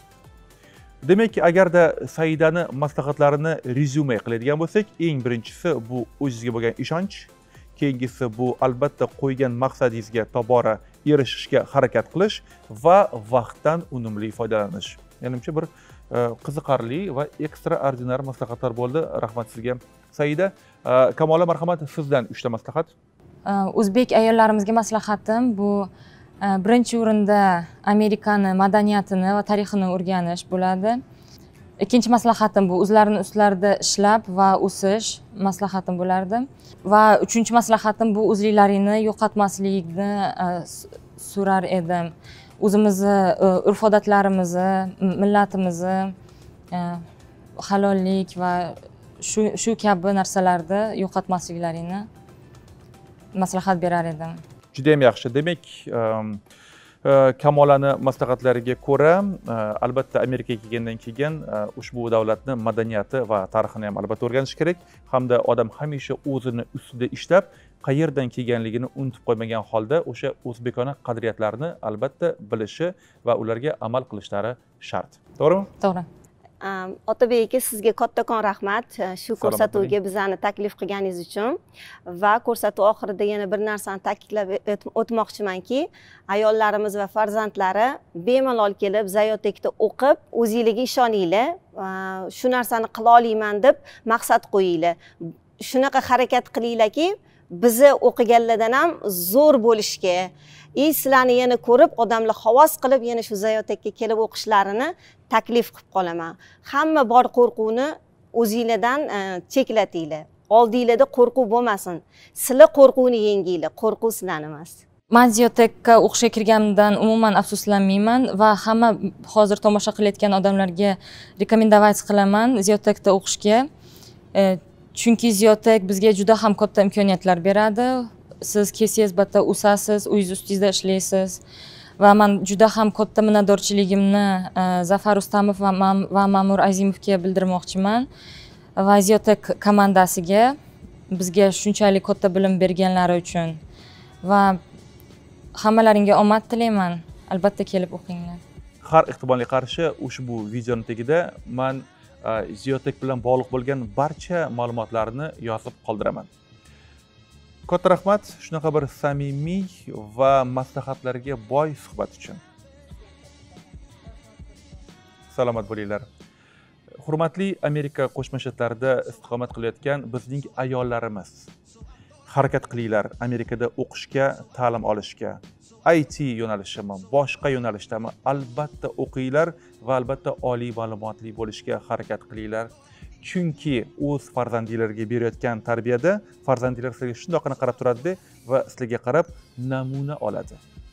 Demak agarda saidani maslahatlarini rezyume qiladigan bo'lsak eng birinchisi bu o'zingizga bo'lgan ishonch keyingisi bu albatta qo'ygan maqsadingizga tobora erishishga harakat qilish va vaqtdan unumli foydalanish. Menimcha bir e, qiziqarli va ekstraordinar maslahatlar bo'ldi. Rahmat sizga. Saida e, kamola marhamat sizdan uchta maslahat. E, o'zbek ayollarimizga maslahatim bu Э, birinchi o'rinda amerikani madaniyatini va tarixini o'rganish bo'ladi. Ikkinchi maslahatim bu o'zlarini ustlarida ishlab va o'sish maslahatim bo'lardi. Va uchinchi maslahatim bu o'zliklaringni yo'qotmaslikni e, so'rar edim. O'zimizni e, urf odatlarimizni millatimizni e, halollik va shu shu kabi narsalarni yo'qotmasliklaringni maslahat berar edim. Juda yam yaxshi. Demak e, kamolani maslahatlariga ko'ra e, albatta amerikaga kelgandan keyin e, ushbu davlatni madaniyati va tarixini ham albatta o'rganish kerak. Hamda odam hamisha o'zini ustida ishlab qayerdan kelganligini unutib qo'ymagan holda o'sha o'zbekona qadriyatlarni albatta bilishi va ularga amal qilishlari shart. To'g'rimi? To'g'ri. Otabek aka sizga kattakon rahmat. Shu ko'rsatuvga bizani taklif qilganingiz uchun va ko'rsatuv oxirida yana bir narsani ta'kidlab o'tmoqchimanki ayollarimiz va farzandlari bemalol kelib zayotekda o'qib o'zinglarga ishoninglar. Shu narsani qila olmayman deb maqsad qo'yinglar. Shunaqa harakat qilinglarki bizni o'qiganlardan ham zo'r bo'lishga и sizlarni yana ko'rib odamlar havas qilib yana shu zayotakka kelib o'qishlarini taklif qilib qolaman. Hamma bor qo'rquvni o'zinglardan e, cheklatinglar. Oldinglarda qo'rquv bo'lmasin. Sizlar qo'rquvni yenginglar. Qo'rquv sizlarni emas. Man ziyotekka o'qishga kirganimdan umuman afsuslanmayman va hamma hozir tomosha qilayotgan odamlarga rekomendować qilaman ziyotekda o'qishga. E, chunki ziyotek bizga juda ham katta imkoniyatlar beradi. Siz kelsangiz bitta o'sasiz o'zingiz ustingizda ishlaysiz va man juda ham katta minnatdorchiligimni e, zafar ustamov va, va ma'mur azimovga bildirmoqchiman. Va ziyotek komandasiga bizga shunchalik katta bilim berganlari uchun. Va hammalaringga omad tilayman. Albatta kelib o'qinglar. Har ehtimolga qarshi ushbu videoni tagida man Э, ziyottek bilan bog'liq bo'lgan barcha ma'lumotlarni yozib qoldiraman. Katta rahmat shunaqa bir samimiy va maslahatlarga boy suhbat uchun. Salomat bo'linglar. Hurmatli amerika qo'shma shtatlarida istiqomat qilayotgan bizning ayollarimiz. Harakat qilinglar amerikada o'qishga ta'lim olishga. It yo'nalishimi boshqa yo'nalishdami? Albatta o'qinglar va albatta oliy ma'lumotli bo'lishga harakat qilinglar. Chunki o'z farzandinglarga berayotgan tarbiyada farzandinglar sizlarga shundoqqina qarab turadida va sizlarga qarab namuna oladi.